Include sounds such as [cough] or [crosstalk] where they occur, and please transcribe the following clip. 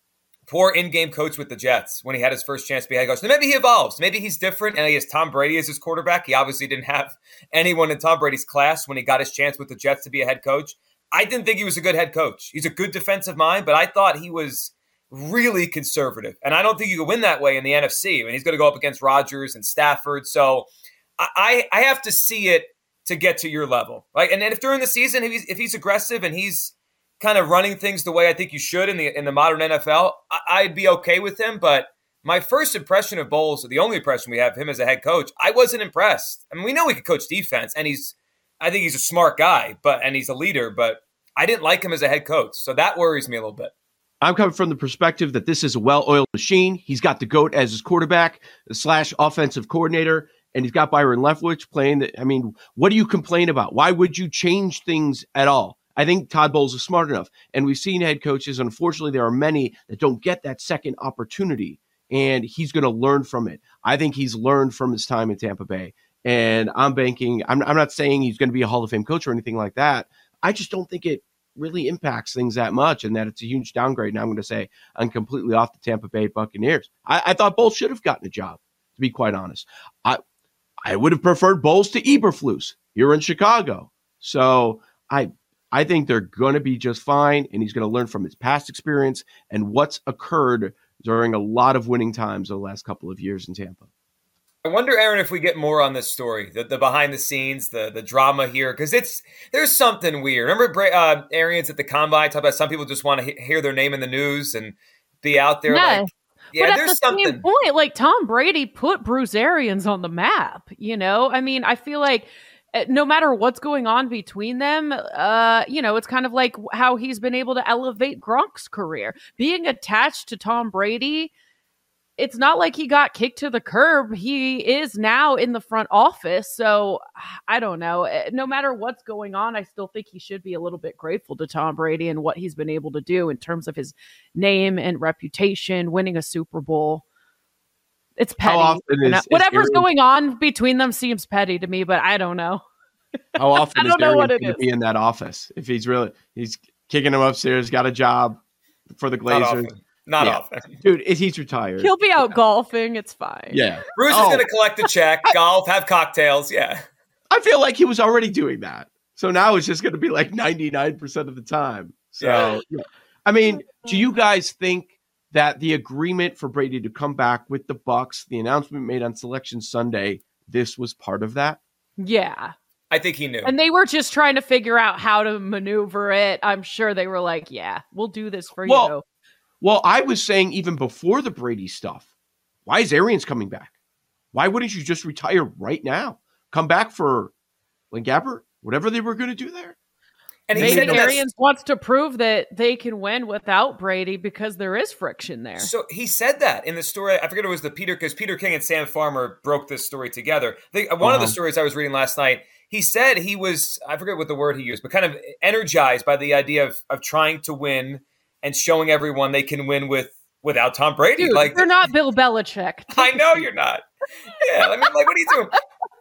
poor in-game coach with the Jets when he had his first chance to be head coach. Now maybe he evolves. Maybe he's different, and I guess Tom Brady is his quarterback. He obviously didn't have [laughs] anyone in Tom Brady's class when he got his chance with the Jets to be a head coach. I didn't think he was a good head coach. He's a good defensive mind, but I thought he was really conservative. And I don't think you can win that way in the NFC. I mean, he's going to go up against Rodgers and Stafford. So I, I have to see it to get to your level. Right. And then if during the season, if he's, if he's aggressive and he's kind of running things the way I think you should in the in the modern NFL, I, would be okay with him. But my first impression of Bowles, the only impression we have him as a head coach, I wasn't impressed. I mean, we know he could coach defense, and he's I think he's a smart guy, but and he's a leader, but I didn't like him as a head coach. So that worries me a little bit. I'm coming from the perspective that this is a well-oiled machine. He's got the goat as his quarterback slash offensive coordinator, and he's got Byron Leftwich playing. The, I mean, what do you complain about? Why would you change things at all? I think Todd Bowles is smart enough. And we've seen head coaches, unfortunately, there are many that don't get that second opportunity. And he's going to learn from it. I think he's learned from his time in Tampa Bay. And I'm banking, I'm, I'm not saying he's going to be a Hall of Fame coach or anything like that. I just don't think it really impacts things that much and that it's a huge downgrade. And I'm going to say I'm completely off the Tampa Bay Buccaneers. I, I thought Bowles should have gotten a job, to be quite honest. I I would have preferred Bowles to Eberflus here in Chicago. So I I think they're going to be just fine, and he's going to learn from his past experience and what's occurred during a lot of winning times the last couple of years in Tampa. I wonder, Aaron, if we get more on this story, the, the behind the scenes, the the drama here, because it's there's something weird. Remember, uh, Arians at the combine talk about some people just want to he- hear their name in the news and be out there. Yeah. Like, yeah, but at there's the something. same point, like Tom Brady put Bruce Arians on the map. You know, I mean, I feel like uh, no matter what's going on between them, uh, you know, it's kind of like how he's been able to elevate Gronk's career. Being attached to Tom Brady, it's not like he got kicked to the curb. He is now in the front office. So [sighs] I don't know. Uh, No matter what's going on, I still think he should be a little bit grateful to Tom Brady and what he's been able to do in terms of his name and reputation, winning a Super Bowl. It's How petty. often you know? is- is Whatever's going on between them seems petty to me, but I don't know. How [laughs] often I is don't know what Arians going to be in that office? If he's really he's kicking him upstairs, got a job for the Not Glazers, often. Not Yeah. often. dude. If he's retired, He'll be out golfing. It's fine. yeah. Bruce Oh. is going to collect a [laughs] check, golf, have cocktails. Yeah. I feel like he was already doing that. So now it's just going to be like 99% of the time. So, Yeah. yeah. I mean, do you guys think that the agreement for Brady to come back with the Bucks, the announcement made on Selection Sunday, this was part of that? Yeah. I think he knew. And they were just trying to figure out how to maneuver it. I'm sure they were like, yeah, we'll do this for Well, you. Well, I was saying even before the Brady stuff, why is Arians coming back? Why wouldn't you just retire right now? Come back for Blaine Gabbert, whatever they were going to do there. and he Maybe said Arians wants to prove that they can win without Brady because there is friction there. So he said that in the story. I forget it was the Peter because Peter King and Sam Farmer broke this story together. I think one of the Uh-huh. stories I was reading last night, he said he was I forget what the word he used, but kind of energized by the idea of of trying to win and showing everyone they can win with without Tom Brady. Dude, like you're not Bill Belichick. [laughs] I know you're not. Yeah, I mean, like, what are you doing?